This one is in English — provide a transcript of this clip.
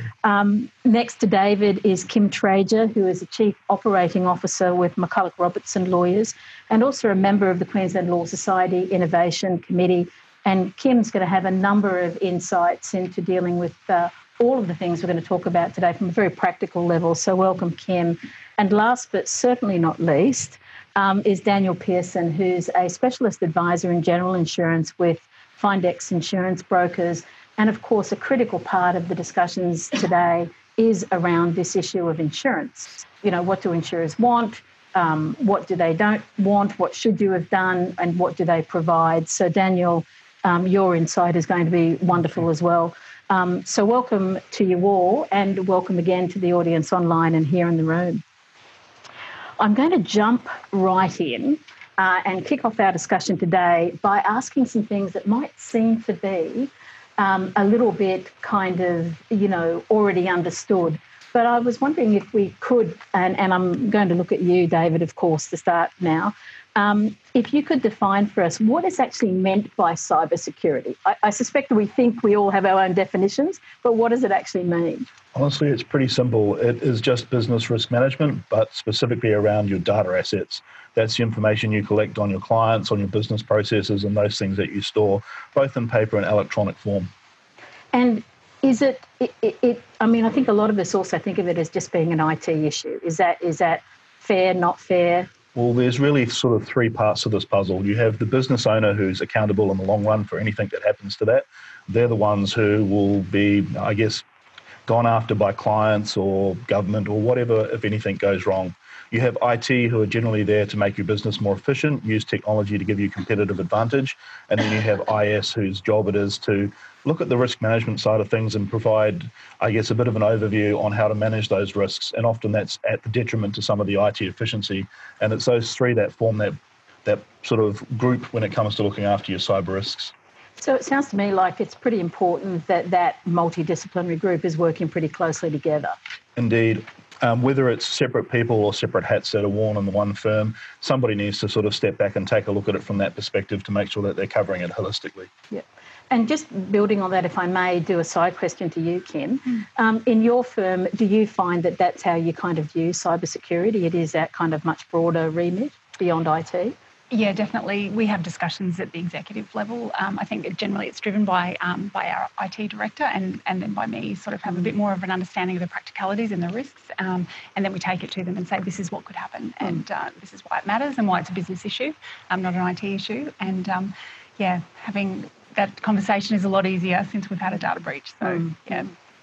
Um, next to David is Kim Trajer, who is the Chief Operating Officer with McCullough Robertson Lawyers, and also a member of the Queensland Law Society Innovation Committee. And Kim's going to have a number of insights into dealing with uh, all of the things we're going to talk about today from a very practical level. So welcome, Kim. And last but certainly not least um, is Daniel Pearson, who's a specialist advisor in general insurance with Findex Insurance Brokers. And of course, a critical part of the discussions today is around this issue of insurance. You know, what do insurers want? Um, what do they don't want? What should you have done? And what do they provide? So, Daniel, um, your insight is going to be wonderful as well. Um, so, welcome to you all, and welcome again to the audience online and here in the room. I'm going to jump right in uh, and kick off our discussion today by asking some things that might seem to be um, a little bit kind of, you know, already understood. But I was wondering if we could, and, and I'm going to look at you, David, of course, to start now. Um, if you could define for us what is actually meant by cybersecurity. I, I suspect that we think we all have our own definitions, but what does it actually mean? Honestly, it's pretty simple. It is just business risk management, but specifically around your data assets. That's the information you collect on your clients, on your business processes, and those things that you store, both in paper and electronic form. And is it, it, it, it I mean, I think a lot of us also think of it as just being an IT issue. Is that is that fair, not fair? Well, there's really sort of three parts to this puzzle. You have the business owner who's accountable in the long run for anything that happens to that. They're the ones who will be, I guess, gone after by clients or government or whatever if anything goes wrong. You have IT who are generally there to make your business more efficient, use technology to give you competitive advantage. And then you have IS whose job it is to look at the risk management side of things and provide, I guess, a bit of an overview on how to manage those risks. And often that's at the detriment to some of the IT efficiency. And it's those three that form that that sort of group when it comes to looking after your cyber risks. So it sounds to me like it's pretty important that that multidisciplinary group is working pretty closely together. Indeed. Um, whether it's separate people or separate hats that are worn in the one firm, somebody needs to sort of step back and take a look at it from that perspective to make sure that they're covering it holistically. Yeah. And just building on that, if I may do a side question to you, Kim, mm. um, in your firm, do you find that that's how you kind of view cybersecurity? It is that kind of much broader remit beyond IT? Yeah, definitely. We have discussions at the executive level. Um, I think generally it's driven by um, by our IT director and, and then by me, sort of have a bit more of an understanding of the practicalities and the risks. Um, and then we take it to them and say, this is what could happen and uh, this is why it matters and why it's a business issue, um, not an IT issue. And um, yeah, having that conversation is a lot easier since we've had a data breach. So, mm. yeah.